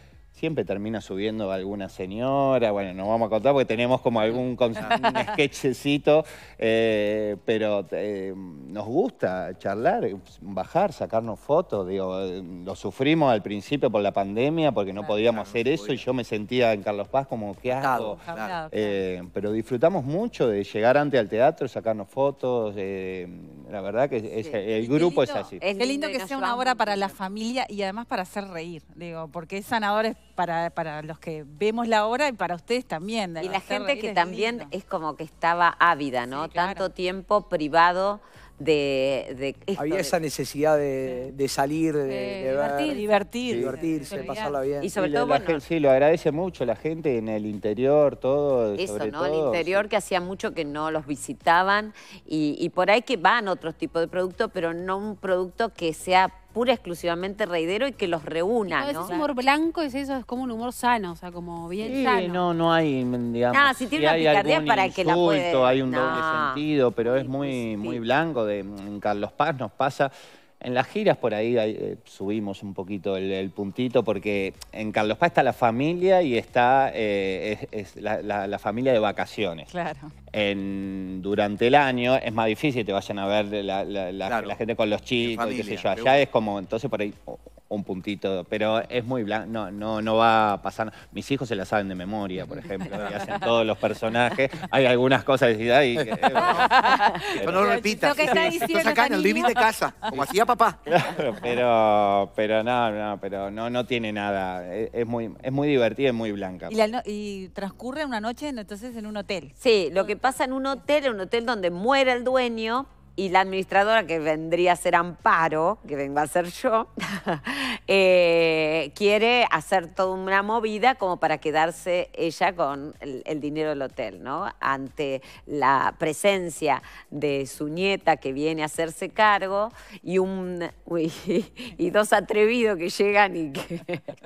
siempre termina subiendo alguna señora. Bueno, no vamos a contar porque tenemos como algún con- un sketchecito. eh, pero eh, nos gusta charlar, bajar, sacarnos fotos. Digo, eh, lo sufrimos al principio por la pandemia porque no Claro, podíamos claro, hacer no eso y yo me sentía en Carlos Paz como que hago. Claro. Claro, Eh, pero disfrutamos mucho de llegar antes al teatro, sacarnos fotos. eh, La verdad que es- Sí. el grupo qué es así. Es Qué lindo que nos sea una obra para la familia y además para hacer reír, digo, porque es sanador es para, para los que vemos la obra y para ustedes también. Y la gente que es también lindo. es como que estaba ávida, ¿no? Sí, claro. Tanto tiempo privado de, de esto Había esa necesidad de, de salir, de, De de ver, divertir. divertir. divertirse, Sí. pasarla bien. Y sobre todo, la bueno, gente- sí, lo agradece mucho la gente en el interior, todo. Eso, sobre ¿no? El interior sí. que hacía mucho que no los visitaban y, y por ahí que van otros tipos de productos, pero no un producto que sea pura exclusivamente reidero y que los reúna, No, ¿no? ese humor blanco es eso, es como un humor sano, o sea, como bien Sí, sano. no, no hay, digamos. No, si tiene una hay picardía algún para que la insulto, puede- hay un No. doble sentido, pero es muy, Sí. muy blanco. De, en Carlos Paz nos pasa. En las giras por ahí eh, subimos un poquito el, el puntito porque en Carlos Paz está la familia y está eh, es, es la, la- la familia de vacaciones. Claro. En, durante el año es más difícil que te vayan a ver la, la- la- Claro. la gente con los chicos, y qué sé yo. Allá es como, entonces por ahí un puntito, pero es muy blanco, no, no, no va a pasar. Mis hijos se la saben de memoria, por ejemplo, y hacen todos los personajes. Hay algunas cosas que decís, ay, que- eh, Pero no lo repitas. Lo que está diciendo Estás acá en el living de casa, como hacía papá. Claro, pero, pero no, no, pero no, no tiene nada. Es, es muy, es muy divertida y muy blanca. Y, la no- y transcurre una noche entonces en un hotel. Sí, lo que pasa en un hotel, en un hotel donde muere el dueño y la administradora, que vendría a ser Amparo, que vengo a ser yo, eh, quiere hacer toda una movida como para quedarse ella con el, dinero del hotel, ¿no? Ante la presencia de su nieta que viene a hacerse cargo y, un, uy, y dos atrevidos que llegan y que...